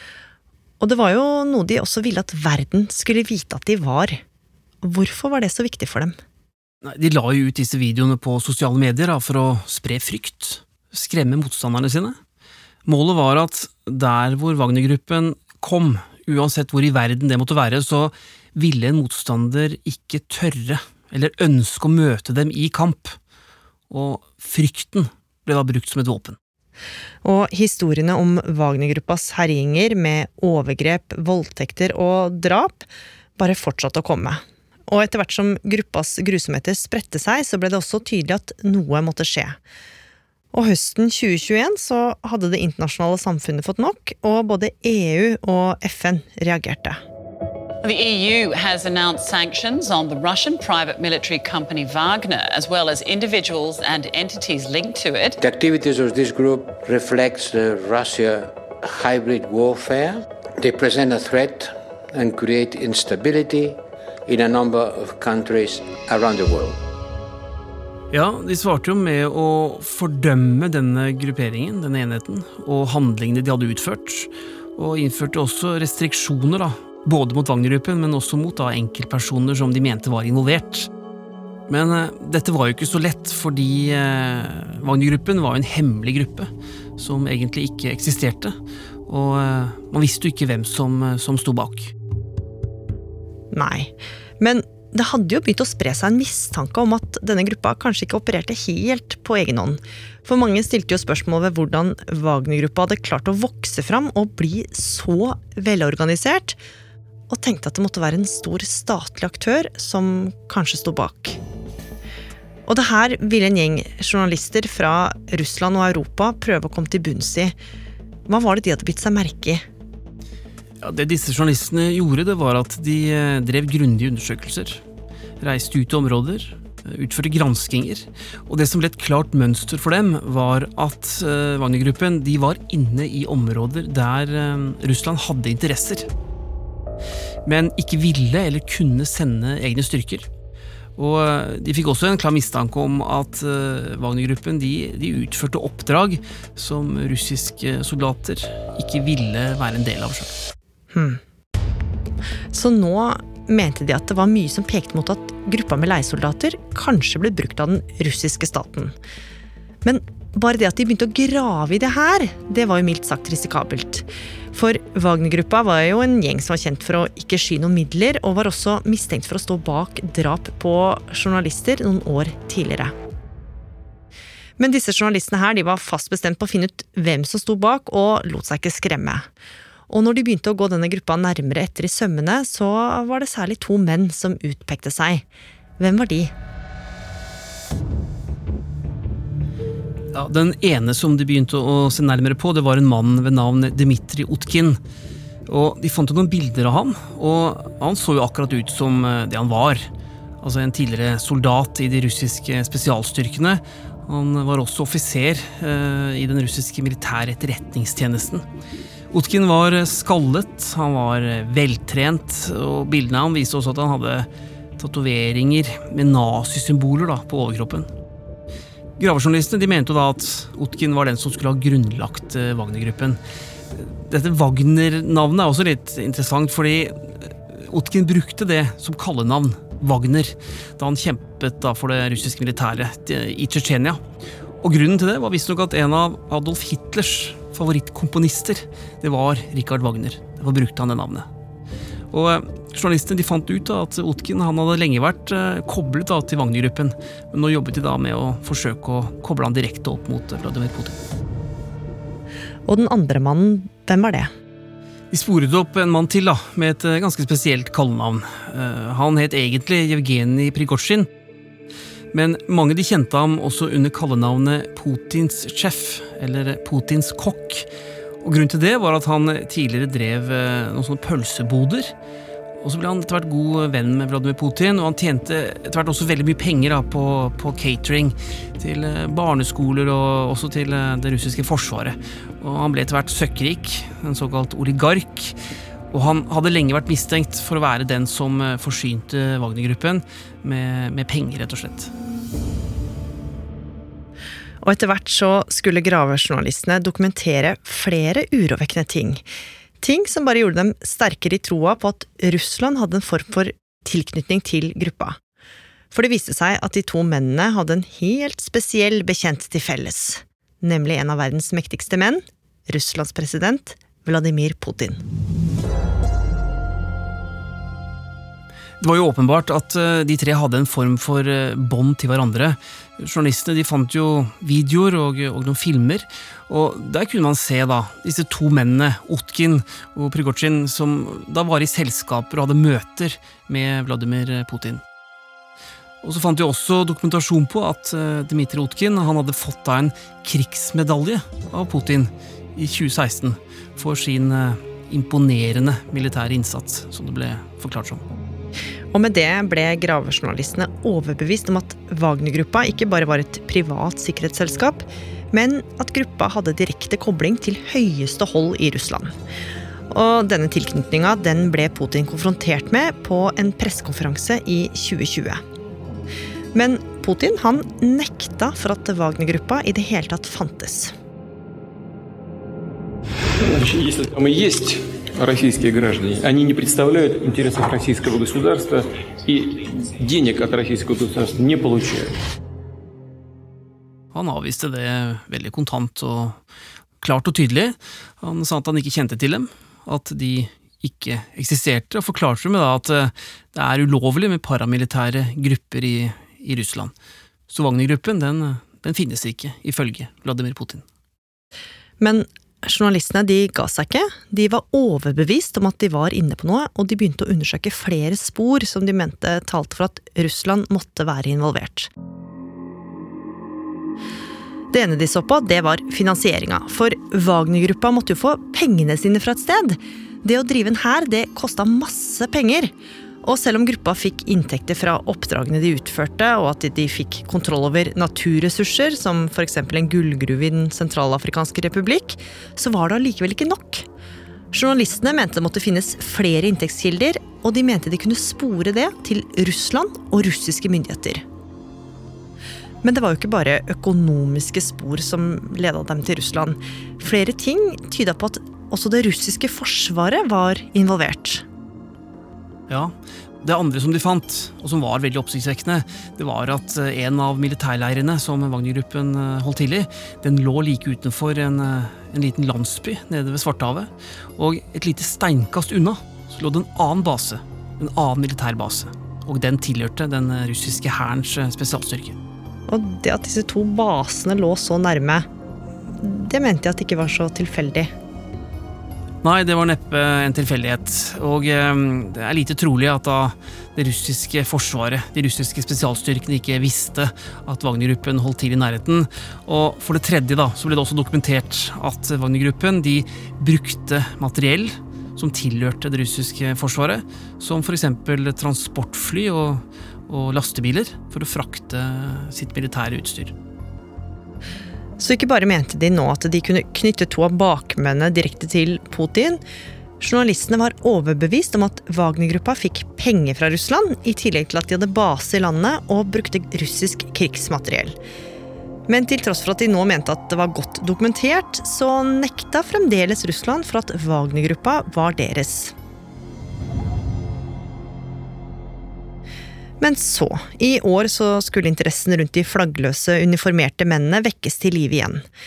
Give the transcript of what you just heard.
Og det var jo noe de også ville at verden skulle vite at de var. Hvorfor var det så viktig for dem? De la jo ut disse videoene på sosiale medier for å spre frykt, skremme motstanderne sine. Målet var at der hvor Wagner-gruppen kom, uansett hvor i verden det måtte være, så ville en motstander ikke tørre eller ønske å møte dem i kamp og frykten ble da brukt som et våpen. Og historiene om Wagner-gruppas herjinger med overgrep, voldtekter og drap bare fortsatte å komme. Og etter hvert som gruppas grusomheter spredte seg, så ble det også tydelig at noe måtte skje. Og høsten 2021 så hadde det internasjonale samfunnet fått nok, og både EU og FN reagerte. The EU has announced sanctions on the Russian private military company Wagner, as well as individuals and entities linked to it. The activities of this group reflects the Russia hybrid warfare. They present a threat and create instability in a number of countries around the world. Ja, de svarte jo med å fordømme denne grupperingen, denne enheten, og handlingene de hadde utført, og innførte også restriksjoner da, både mot Wagner-gruppen, men også mot da, enkeltpersoner som de mente var involvert. Men uh, dette var jo ikke så lett, fordi uh, Wagner-gruppen var jo en hemmelig gruppe som egentlig ikke eksisterte. Og uh, man visste jo ikke hvem som, som sto bak. Nei, men det hadde jo begynt å spre seg en mistanke om at denne gruppa kanskje ikke opererte helt på egen hånd. For mange stilte jo spørsmål ved hvordan Wagner-gruppa hadde klart å vokse fram og bli så velorganisert og tenkte at det måtte være en stor statlig aktør som kanskje sto bak. Og det her ville en gjeng journalister fra Russland og Europa prøve å komme til bunns i. Hva var det de hadde bitt seg merke i? Ja, det disse journalistene gjorde, det var at de eh, drev grundige undersøkelser. Reiste ut i områder, eh, utførte granskinger. Og det som ble et klart mønster for dem, var at uh, Wagner-gruppen var inne i områder der Russland hadde interesser. men ikke ville eller kunne sende egne styrker. Og eh, De fikk også en klar mistanke om at Wagner-gruppen de, de, utførte oppdrag som russiske soldater ikke ville være en del av sjøl. Hmm. Så nå mente de at det var mye som pekte mot at gruppa med leiesoldater kanskje ble brukt av den russiske staten. Men bare det at de begynte å grave i det her, det var jo mildt sagt risikabelt. For Wagner-gruppa var jo en gjeng som var kjent for å ikke sky noen midler, og var også mistenkt for å stå bak drap på journalister noen år tidligere. Men disse journalistene her, de var fast bestemt på å finne ut hvem som sto bak, og lot seg ikke skremme. Og når de begynte å gå denne gruppa nærmere etter i sømmene, så var det særlig to menn som utpekte seg. Hvem var de? Ja, den ene som de begynte å se nærmere på, det var en mann ved navn Dmitrij Utkin. Og De fant jo noen bilder av ham, og han så jo akkurat ut som eh, det han var. Altså en tidligere soldat i de russiske spesialstyrkene. Han var også offiser eh, i den russiske militære etterretningstjenesten. Utkin var skallet, han var veltrent, og bildene av ham viste også at han hadde tatoveringer med nazisymboler på overkroppen. Gravejournalistene mente da at Otkin var den som skulle ha grunnlagt eh, Wagner-gruppen. Dette Wagner-navnet er også litt interessant, fordi eh, brukte det som kallenavn, Wagner, da han kjempet for det russiske militæret i Tsjetsjenia. Og Grunnen til det var visstnok at en av Adolf Hitlers favorittkomponister det var Richard Wagner. Derfor brukte han det navnet. Og eh, Journalistene de fant ut da, at Otkin han hadde lenge vært eh, koblet da, til Wagner-gruppen, men nå jobbet de da med å forsøke å koble han direkte opp mot Vladimir Putin. Og den andre mannen, hvem var det? De sporet opp en mann til da, med et eh, ganske spesielt kallenavn. Han het egentlig Jevgenij Prigozjin, men mange de kjente ham også under kallenavnet Putins sjef, eller Putins kokk. Og Grunnen til det var at han tidligere drev noen sånne pølseboder og så ble han etter hvert god venn med Vladimir Putin, og han tjente etter hvert også veldig mye penger da, på, på, catering til eh, barneskoler og også til eh, det russiske forsvaret. Og han ble etter hvert søkkrik, en såkalt oligark. Og han hadde lenge vært mistenkt for å være den som eh, forsynte Wagner-gruppen med, med penger, rett og slett. Og etter hvert så skulle gravejournalistene dokumentere flere urovekkende ting. Ting som bare gjorde dem sterkere i troa på at Russland hadde en form for tilknytning til gruppa. For det viste seg at de to mennene hadde en helt spesiell bekjent til felles, nemlig en av verdens mektigste menn, Russlands president Vladimir Putin. Det var jo åpenbart at eh, de tre hadde en form for eh, bånd til hverandre. Journalistene de fant jo videoer og, og, noen filmer, og der kunne man se da disse to mennene, Otkin og Prigozjin, som da var i selskaper og hadde møter med Vladimir Putin. Og så fant vi også dokumentasjon på at uh, Dmitrij Otkin han hadde fått da en krigsmedalje av Putin i 2016 for sin uh, imponerende militære innsats, som det ble forklart som. Og med det ble gravejournalistene overbevist om at Wagner-gruppa ikke bare var et privat sikkerhetsselskap, men at gruppa hadde direkte kobling til høyeste hold i Russland. Og denne tilknytninga den ble Putin konfrontert med på en pressekonferanse i 2020. Men Putin han nekta for at Wagner-gruppa i det hele tatt fantes. Hvis det российские граждане. Они не представляют интересов российского государства и денег от российского государства не получают. Han avviste det veldig kontant og klart og tydelig. Han sa at han ikke kjente til dem, at de ikke eksisterte, og forklarte med at eh, det er ulovlig med paramilitære grupper i, i Russland. Så Wagner-gruppen den, den finnes ikke, ifølge Vladimir Putin. Men Journalistene de ga seg ikke. De var overbevist om at de var inne på noe, og de begynte å undersøke flere spor som de mente talte for at Russland måtte være involvert. Det ene de så på, det var finansieringa. For Wagner-gruppa måtte jo få pengene sine fra et sted. Det å drive en hær, det kosta masse penger. Og selv om gruppa fikk inntekter fra oppdragene de utførte, og at de fikk kontroll over naturressurser, som f.eks. en gullgruve i Den sentralafrikanske republikk, så var det allikevel ikke nok. Journalistene mente det måtte finnes flere inntektskilder, og de mente de kunne spore det til Russland og russiske myndigheter. Men det var jo ikke bare økonomiske spor som leda dem til Russland. Flere ting tyda på at også det russiske forsvaret var involvert. Ja, Det andre som de fant, og som var veldig oppsiktsvekkende, det var at eh, en av militærleirene som Wagner-gruppen eh, holdt til i, den lå like utenfor en, eh, en liten landsby nede ved Svartehavet. Og et lite steinkast unna så lå det en annen base, en annen militærbase. Og den tilhørte den russiske hærens spesialstyrke. Og det at disse to basene lå så nærme, det mente jeg at det ikke var så tilfeldig. Nei, det var neppe en tilfeldighet. Og eh, det er lite trolig at da det russiske forsvaret, de russiske spesialstyrkene, ikke visste at Wagner-gruppen holdt til i nærheten. Og for det tredje da, så ble det også dokumentert at Wagner-gruppen de brukte materiell som tilhørte det russiske forsvaret, som f.eks. transportfly og, og lastebiler, for å frakte sitt militære utstyr. Så ikke bare mente de nå at de kunne knytte to av bakmennene direkte til Putin. Journalistene var overbevist om at Wagner-gruppa fikk penger fra Russland, i tillegg til at de hadde base i landet og brukte russisk krigsmateriell. Men til tross for at de nå mente at det var godt dokumentert, så nekta fremdeles Russland for at Wagner-gruppa var deres. Men så, i år så skulle interessen rundt de flaggløse, uniformerte mennene vekkes til live igjen.